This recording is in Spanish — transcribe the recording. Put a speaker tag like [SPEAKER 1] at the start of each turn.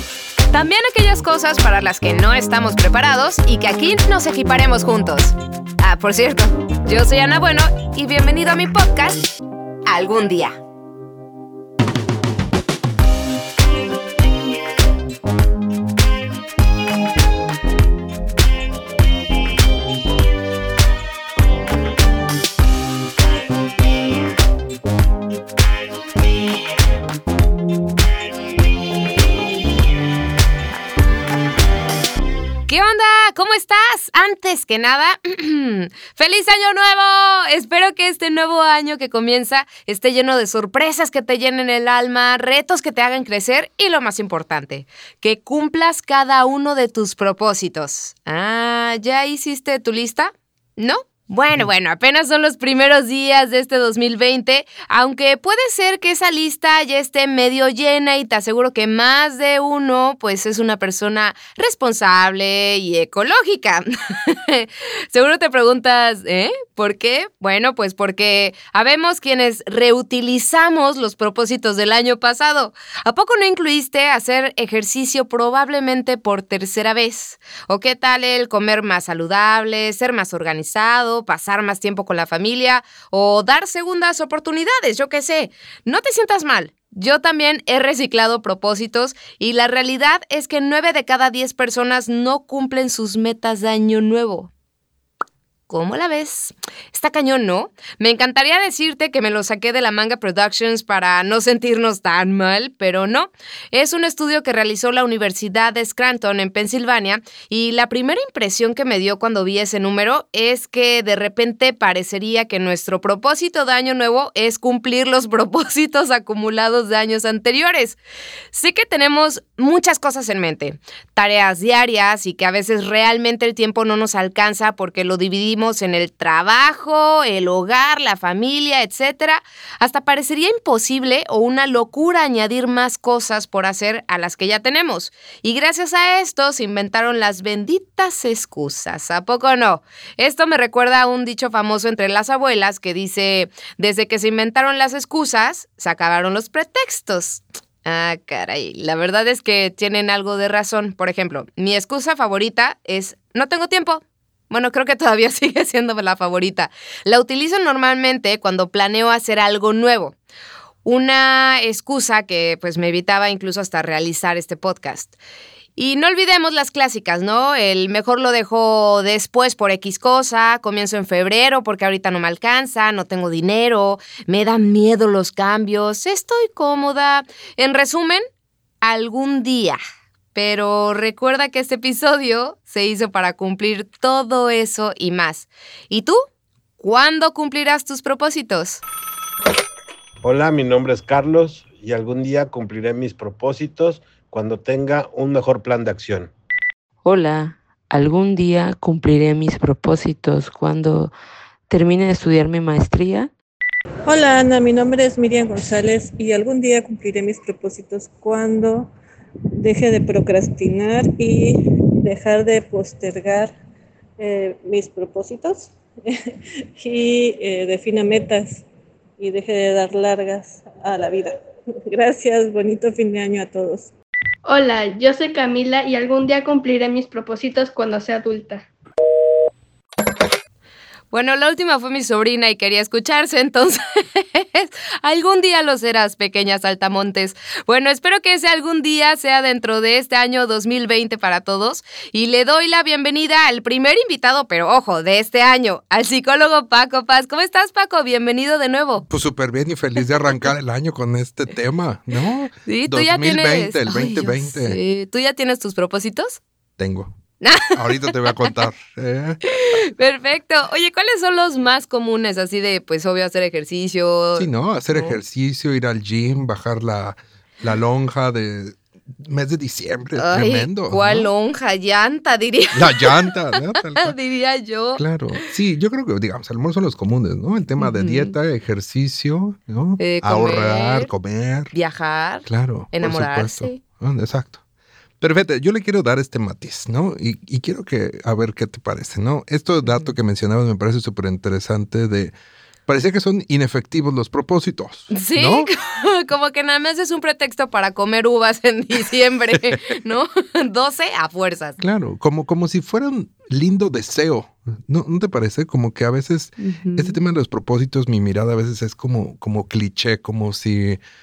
[SPEAKER 1] También aquellas cosas para las que no estamos preparados y que aquí nos equiparemos juntos. Ah, por cierto, yo soy Ana Bueno y bienvenido a mi podcast Algún día. Que nada, ¡feliz año nuevo! Espero que este nuevo año que comienza esté lleno de sorpresas que te llenen el alma, retos que te hagan crecer y lo más importante, que cumplas cada uno de tus propósitos. Ah, ¿ya hiciste tu lista? ¿No? Bueno, bueno, apenas son los primeros días de este 2020, aunque puede ser que esa lista ya esté medio llena y te aseguro que más de uno pues es una persona responsable y ecológica. seguro te preguntas, ¿eh? ¿Por qué? Bueno, pues porque habemos quienes reutilizamos los propósitos del año pasado. ¿A poco no incluiste hacer ejercicio probablemente por tercera vez? ¿O qué tal el comer más saludable, ser más organizado? Pasar más tiempo con la familia o dar segundas oportunidades, yo qué sé. No te sientas mal. Yo también he reciclado propósitos y la realidad es que 9 de cada 10 personas no cumplen sus metas de año nuevo. ¿Cómo la ves? Está cañón, ¿no? Me encantaría decirte que me lo saqué de la Manga Productions para no sentirnos tan mal, pero no. Es un estudio que realizó la Universidad de Scranton en Pensilvania y la primera impresión que me dio cuando vi ese número es que de repente parecería que nuestro propósito de año nuevo es cumplir los propósitos acumulados de años anteriores. Sé que tenemos muchas cosas en mente, tareas diarias y que a veces realmente el tiempo no nos alcanza porque lo dividimos en el trabajo, el hogar, la familia, etc. Hasta parecería imposible o una locura añadir más cosas por hacer a las que ya tenemos. Y gracias a esto se inventaron las benditas excusas. ¿A poco no? Esto me recuerda a un dicho famoso entre las abuelas que dice, desde que se inventaron las excusas, se acabaron los pretextos. Ah, caray. La verdad es que tienen algo de razón. Por ejemplo, mi excusa favorita es no tengo tiempo. Bueno, creo que todavía sigue siendo la favorita. La utilizo normalmente cuando planeo hacer algo nuevo. Una excusa que pues me evitaba incluso hasta realizar este podcast. Y no olvidemos las clásicas, ¿no? El mejor lo dejo después por X cosa, comienzo en febrero porque ahorita no me alcanza, no tengo dinero, me dan miedo los cambios, estoy cómoda. En resumen, algún día. Pero recuerda que este episodio se hizo para cumplir todo eso y más. ¿Y tú? ¿Cuándo cumplirás tus propósitos?
[SPEAKER 2] Hola, mi nombre es Carlos y algún día cumpliré mis propósitos cuando tenga un mejor plan de acción.
[SPEAKER 3] Hola, algún día cumpliré mis propósitos cuando termine de estudiar mi maestría.
[SPEAKER 4] Hola Ana, mi nombre es Miriam González y algún día cumpliré mis propósitos cuando deje de procrastinar y dejar de postergar eh, mis propósitos y eh, defina metas y deje de dar largas a la vida. Gracias, bonito fin de año a todos.
[SPEAKER 5] Hola, yo soy Camila y algún día cumpliré mis propósitos cuando sea adulta.
[SPEAKER 1] Bueno, la última fue mi sobrina y quería escucharse, entonces algún día lo serás, pequeñas altamontes. Bueno, espero que ese algún día sea dentro de este año 2020 para todos y le doy la bienvenida al primer invitado, pero ojo, de este año, al psicólogo Paco Paz. ¿Cómo estás, Paco? Bienvenido de nuevo.
[SPEAKER 6] Pues súper bien y feliz de arrancar el año con este tema, ¿no?
[SPEAKER 1] Sí, tú ya tienes...
[SPEAKER 6] el 2020.
[SPEAKER 1] sí. ¿Tú ya tienes tus propósitos?
[SPEAKER 6] Tengo. Ahorita te voy a contar. ¿eh?
[SPEAKER 1] Perfecto. Oye, ¿cuáles son los más comunes? Así de, pues, obvio, hacer ejercicio.
[SPEAKER 6] Sí, ¿no? Hacer ejercicio, ir al gym, bajar la, la lonja de mes de diciembre. tremendo.
[SPEAKER 1] ¿Cuál lonja? Llanta, diría.
[SPEAKER 6] La llanta, ¿no?
[SPEAKER 1] diría yo.
[SPEAKER 6] Claro. Sí, yo creo que, digamos, al son los comunes, ¿no? El tema de dieta, ejercicio, ¿no?
[SPEAKER 1] Eh,
[SPEAKER 6] Ahorrar, comer.
[SPEAKER 1] Viajar.
[SPEAKER 6] Claro.
[SPEAKER 1] Enamorarse.
[SPEAKER 6] Exacto. Pero fíjate, yo le quiero dar este matiz, ¿no? Y, y quiero que, a ver qué te parece, ¿no? Este dato que mencionabas me parece súper interesante de parecía que son inefectivos los propósitos.
[SPEAKER 1] Sí,
[SPEAKER 6] ¿no?
[SPEAKER 1] como que nada más es un pretexto para comer uvas en diciembre, ¿no? 12 a fuerzas.
[SPEAKER 6] Claro, como, como si fuera un lindo deseo. ¿No, ¿No te parece? Como que a veces este tema de los propósitos, mi mirada a veces es como, como cliché, como si,